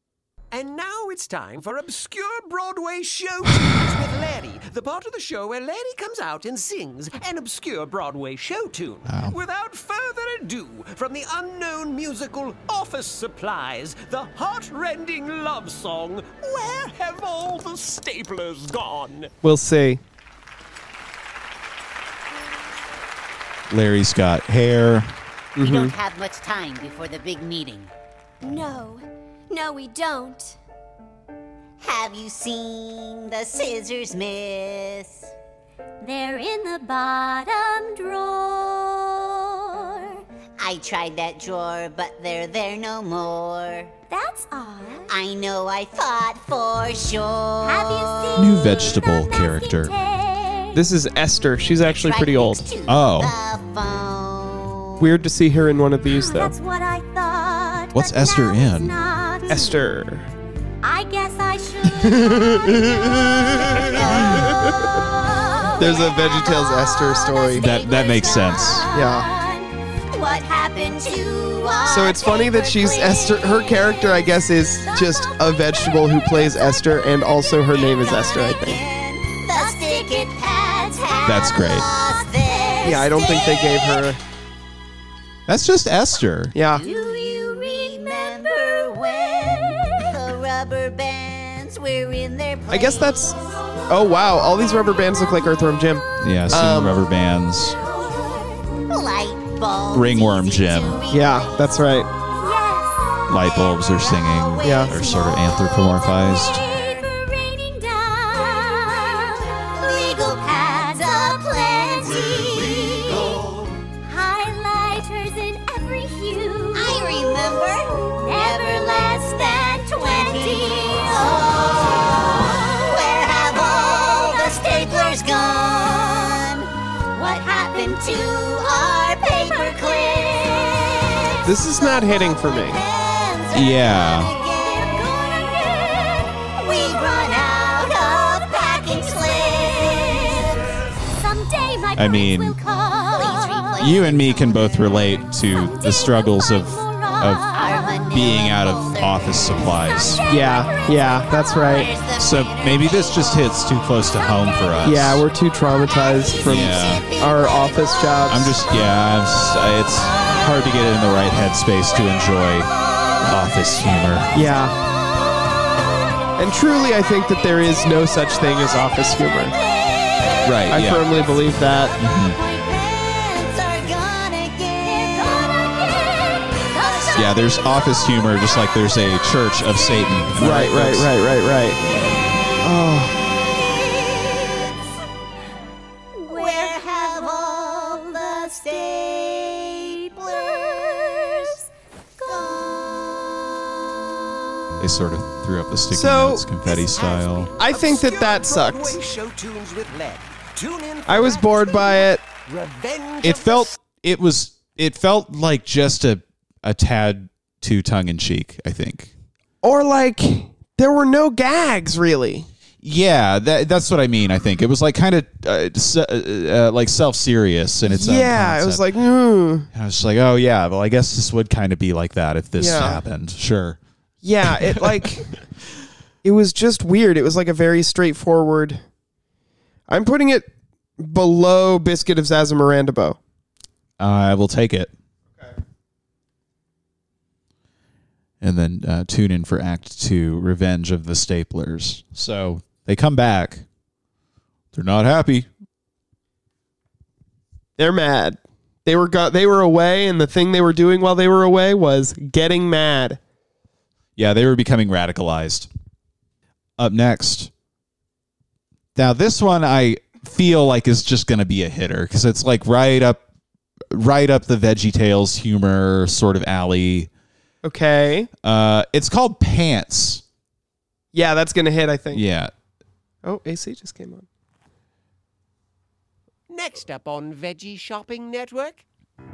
And now it's time for obscure Broadway showtunes with Larry, the part of the show where Larry comes out and sings an obscure Broadway show tune. Without further ado, from the unknown musical Office Supplies, the heart-rending love song, Where Have All the Staplers Gone? We'll see. Larry's got hair. We don't have much time before the big meeting. No, no, we don't. Have you seen the scissors, miss? They're in the bottom drawer. I tried that drawer, but they're there no more. That's odd. I know I thought for sure. Have you seen New vegetable the character. masking tape? This is Esther. She's actually pretty old. Oh. The phone. Weird to see her in one of these, though. That's what I thought. What's but Esther now it's in? not. Esther. I guess I should. There's a VeggieTales Esther story. That, that makes sense. Yeah. What happened to us? So it's funny that she's Esther. Her character, I guess, is just a vegetable who plays Esther, and also her name is Esther, I think. The stick it pads have That's great. lost their Yeah, I don't think they gave her. That's just Esther. Yeah. Do you remember when the rubber bands were in their place? I guess that's. Oh wow! All these rubber bands look like Earthworm Jim. Yeah, soon Um, rubber bands. light bulbs. Ringworm easy to Jim. replace. Yeah, that's right. Yes. Light bulbs are singing. Yeah. They're sort of anthropomorphized. Paper raining down. Legal pads aplenty. Highlighters in every hue. I remember. Never less than twenty. Oh, where have all the staplers gone? What happened to our paper clips? This is not hitting for me. Pens are Yeah. gone again. We've run out of packing slips. Someday my I mean- will call. You and me can both relate to the struggles of of Our being out of manila office supplies. Yeah, yeah, that's right. folders. So maybe this just hits too close to home for us. Yeah, we're too traumatized from Yeah. our office jobs. I'm just yeah. I'm s- it's hard to get in the right headspace to enjoy office humor. Yeah. And truly, I think that there is no such thing as office humor. Right. I yeah. firmly believe that. Pens are gone again. yeah. There's office humor, just like there's a church of Satan. Am I Right, right, folks? right, right, right. Where have all the staplers gone? They sort of threw up the sticky So- notes, confetti style. I think that that Obscure Broadway sucked. Show tunes with lead. Tune in for I was that bored by it. Revenge It of the felt it was it felt like just a a tad too tongue in cheek. I think. Or like, there were no gags really. Yeah, that, that's what I mean. I think it was like kind of uh, se- uh, uh, like self serious and its own Yeah, it was like, concept. mm. And I was just like, oh yeah, well I guess this would kind of be like that if this Yeah. happened. Sure. yeah, it like, it was just weird. It was like a very straightforward. I'm putting it below Biscuit of Zazamarandabo. Uh, I will take it. And then uh, tune in for Act Two, Revenge of the Staplers. So they come back. They're not happy. They're mad. They were got they were away and the thing they were doing while they were away was getting mad. Yeah, they were becoming radicalized. Up next. Now this one I feel like is just going to be a hitter because it's like right up, right up the Veggie Tales humor sort of alley. Okay. Uh, it's called Pants. Yeah, that's gonna hit, I think. Yeah, Oh, AC just came on. Next up on Veggie Shopping Network,